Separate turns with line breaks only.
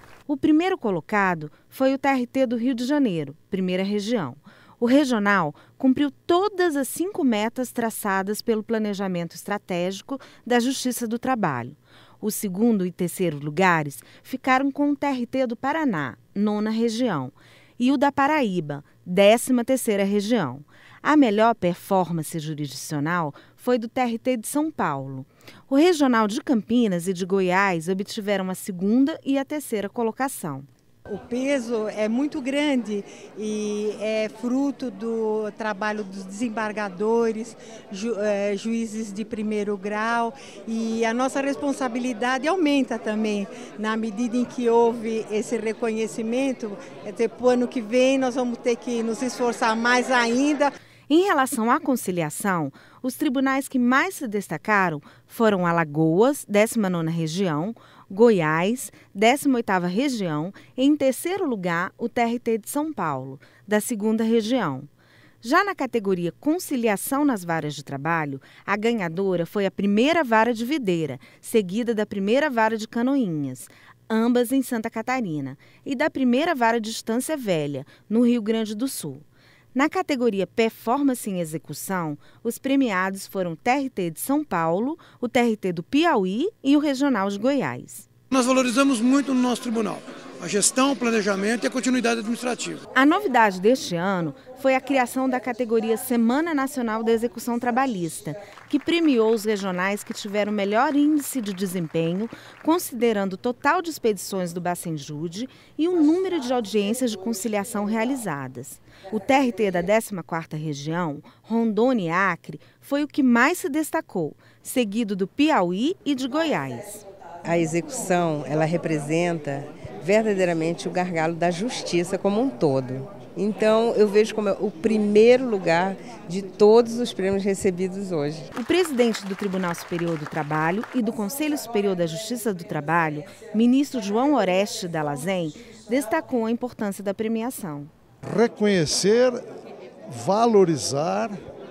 O primeiro colocado foi o TRT do Rio de Janeiro, primeira região. O regional cumpriu todas as cinco metas traçadas pelo planejamento estratégico da Justiça do Trabalho. O segundo e terceiro lugares ficaram com o TRT do Paraná, nona região, e o da Paraíba, décima terceira região. A melhor performance jurisdicional foi do TRT de São Paulo. O regional de Campinas e de Goiás obtiveram a segunda e a terceira colocação.
O peso é muito grande e é fruto do trabalho dos desembargadores, ju, é, juízes de primeiro grau e a nossa responsabilidade aumenta também na medida em que houve esse reconhecimento. Até para o ano que vem nós vamos ter que nos esforçar mais ainda.
Em relação à conciliação, os tribunais que mais se destacaram foram Alagoas, 19ª região, Goiás, 18ª região e, em terceiro lugar, o TRT de São Paulo, da segunda região. Já na categoria Conciliação nas Varas de Trabalho, a ganhadora foi a primeira vara de Videira, seguida da primeira vara de Canoinhas, ambas em Santa Catarina, e da primeira vara de Estância Velha, no Rio Grande do Sul. Na categoria Performance em Execução, os premiados foram o TRT de São Paulo, o TRT do Piauí e o Regional de Goiás.
Nós valorizamos muito no nosso tribunal a gestão, o planejamento e a continuidade administrativa.
A novidade deste ano foi a criação da categoria Semana Nacional da Execução Trabalhista, que premiou os regionais que tiveram melhor índice de desempenho, considerando o total de expedições do Bacenjude e o número de audiências de conciliação realizadas. O TRT da 14ª região, Rondônia e Acre, foi o que mais se destacou, seguido do Piauí e de Goiás.
A execução, ela representa verdadeiramente o gargalo da justiça como um todo. Então, eu vejo como é o primeiro lugar de todos os prêmios recebidos hoje.
O presidente do Tribunal Superior do Trabalho e do Conselho Superior da Justiça do Trabalho, ministro João Oreste Dalazen, destacou a importância da premiação.
Reconhecer, valorizar